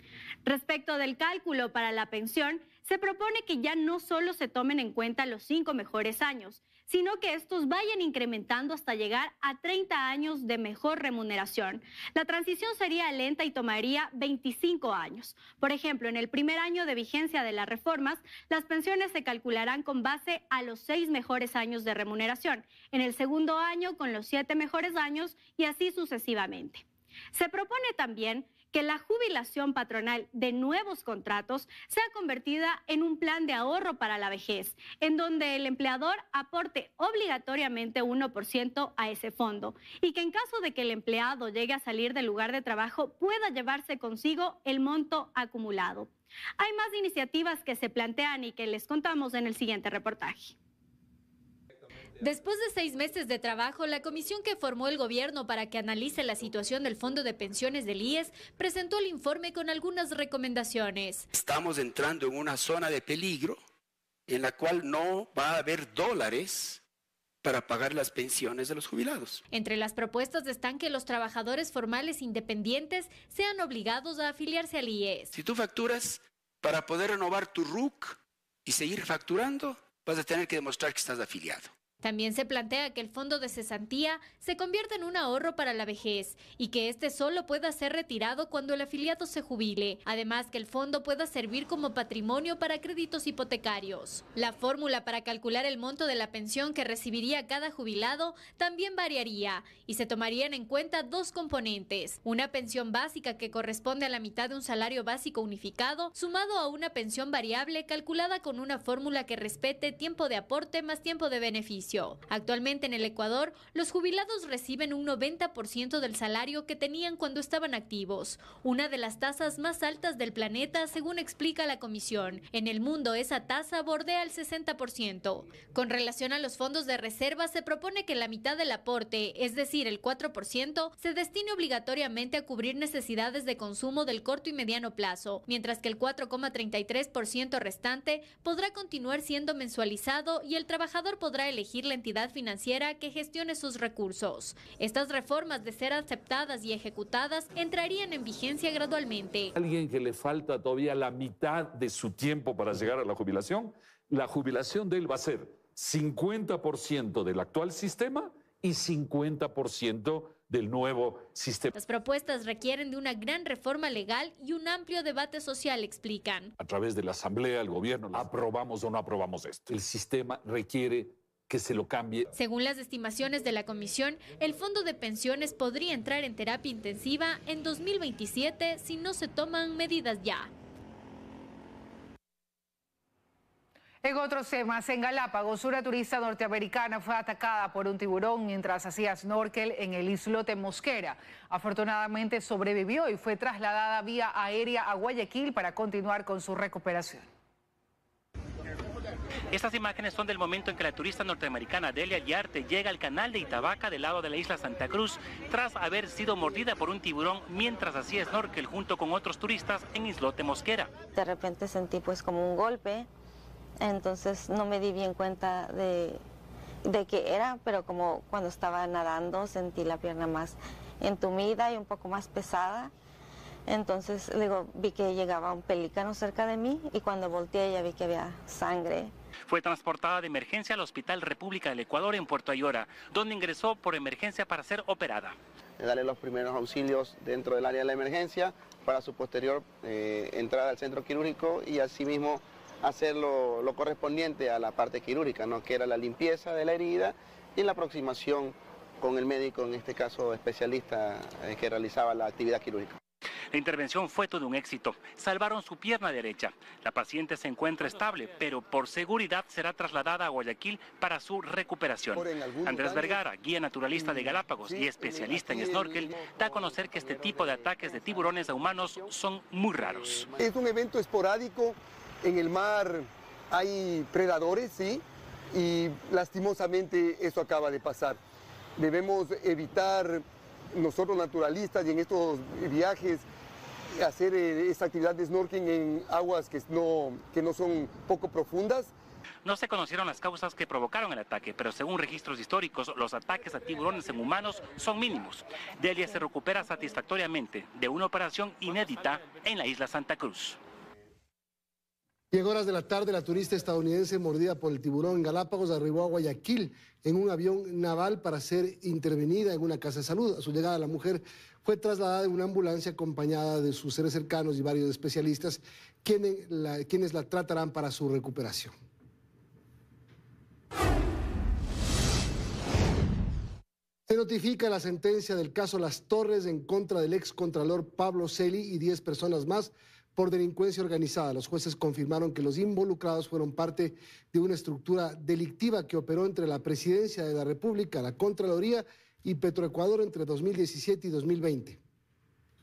Respecto del cálculo para la pensión, se propone que ya no solo se tomen en cuenta los cinco mejores años, sino que estos vayan incrementando hasta llegar a 30 años de mejor remuneración. La transición sería lenta y tomaría 25 años. Por ejemplo, en el primer año de vigencia de las reformas, las pensiones se calcularán con base a los seis mejores años de remuneración, en el segundo año con los siete mejores años y así sucesivamente. Se propone también que la jubilación patronal de nuevos contratos sea convertida en un plan de ahorro para la vejez, en donde el empleador aporte obligatoriamente 1% a ese fondo y que en caso de que el empleado llegue a salir del lugar de trabajo pueda llevarse consigo el monto acumulado. Hay más iniciativas que se plantean y que les contamos en el siguiente reportaje. Después de seis meses de trabajo, la comisión que formó el gobierno para que analice la situación del Fondo de Pensiones del IES presentó el informe con algunas recomendaciones. Estamos entrando en una zona de peligro en la cual no va a haber dólares para pagar las pensiones de los jubilados. Entre las propuestas están que los trabajadores formales independientes sean obligados a afiliarse al IES. Si tú facturas para poder renovar tu RUC y seguir facturando, vas a tener que demostrar que estás afiliado. También se plantea que el fondo de cesantía se convierta en un ahorro para la vejez y que este solo pueda ser retirado cuando el afiliado se jubile. Además, que el fondo pueda servir como patrimonio para créditos hipotecarios. La fórmula para calcular el monto de la pensión que recibiría cada jubilado también variaría y se tomarían en cuenta dos componentes. Una pensión básica que corresponde a la mitad de un salario básico unificado, sumado a una pensión variable calculada con una fórmula que respete tiempo de aporte más tiempo de beneficio. Actualmente en el Ecuador, los jubilados reciben un 90% del salario que tenían cuando estaban activos, una de las tasas más altas del planeta según explica la comisión. En el mundo esa tasa bordea el 60%. Con relación a los fondos de reserva, se propone que la mitad del aporte, es decir, el 4%, se destine obligatoriamente a cubrir necesidades de consumo del corto y mediano plazo, mientras que el 4,33% restante podrá continuar siendo mensualizado y el trabajador podrá elegir la entidad financiera que gestione sus recursos. Estas reformas, de ser aceptadas y ejecutadas, entrarían en vigencia gradualmente. Alguien que le falta todavía la mitad de su tiempo para llegar a la jubilación, la jubilación de él va a ser 50% del actual sistema y 50% del nuevo sistema. Las propuestas requieren de una gran reforma legal y un amplio debate social, explican. A través de la Asamblea, el gobierno, aprobamos o no aprobamos esto. El sistema requiere que se lo cambie. Según las estimaciones de la comisión, el fondo de pensiones podría entrar en terapia intensiva en 2027 si no se toman medidas ya. En otros temas, en Galápagos, una turista norteamericana fue atacada por un tiburón mientras hacía snorkel en el islote Mosquera. Afortunadamente sobrevivió y fue trasladada vía aérea a Guayaquil para continuar con su recuperación. Estas imágenes son del momento en que la turista norteamericana Delia Yarte llega al canal de Itabaca del lado de la isla Santa Cruz tras haber sido mordida por un tiburón mientras hacía snorkel junto con otros turistas en Islote Mosquera. De repente sentí pues como un golpe entonces no me di bien cuenta de, de qué era, pero como cuando estaba nadando sentí la pierna más entumida y un poco más pesada. Entonces digo, vi que llegaba un pelícano cerca de mí y cuando volteé ya vi que había sangre. Fue transportada de emergencia al Hospital República del Ecuador en Puerto Ayora, donde ingresó por emergencia para ser operada. Darle los primeros auxilios dentro del área de la emergencia para su posterior eh, entrada al centro quirúrgico y asimismo hacer lo, correspondiente a la parte quirúrgica, ¿no? que era la limpieza de la herida y la aproximación con el médico, en este caso especialista eh, que realizaba la actividad quirúrgica. La intervención fue todo un éxito. Salvaron su pierna derecha. La paciente se encuentra estable, pero por seguridad será trasladada a Guayaquil para su recuperación. Andrés Vergara, guía naturalista de Galápagos y especialista en snorkel, da a conocer que este tipo de ataques de tiburones a humanos son muy raros. Es un evento esporádico en el mar hay predadores, sí, y lastimosamente eso acaba de pasar. Debemos evitar nosotros naturalistas y en estos viajes hacer eh, esa actividad de snorkeling en aguas que no, que no son poco profundas. No se conocieron las causas que provocaron el ataque, pero según registros históricos, los ataques a tiburones en humanos son mínimos. Delia se recupera satisfactoriamente de una operación inédita en la isla Santa Cruz. Y en horas de la tarde, la turista estadounidense mordida por el tiburón en Galápagos arribó a Guayaquil en un avión naval para ser intervenida en una casa de salud. A su llegada, la mujer fue trasladada en una ambulancia acompañada de sus seres cercanos y varios especialistas, quienes la, quienes la tratarán para su recuperación. Se notifica la sentencia del caso Las Torres en contra del ex contralor Pablo Celi y 10 personas más por delincuencia organizada. Los jueces confirmaron que los involucrados fueron parte de una estructura delictiva que operó entre la Presidencia de la República, la Contraloría y Petroecuador entre 2017 y 2020.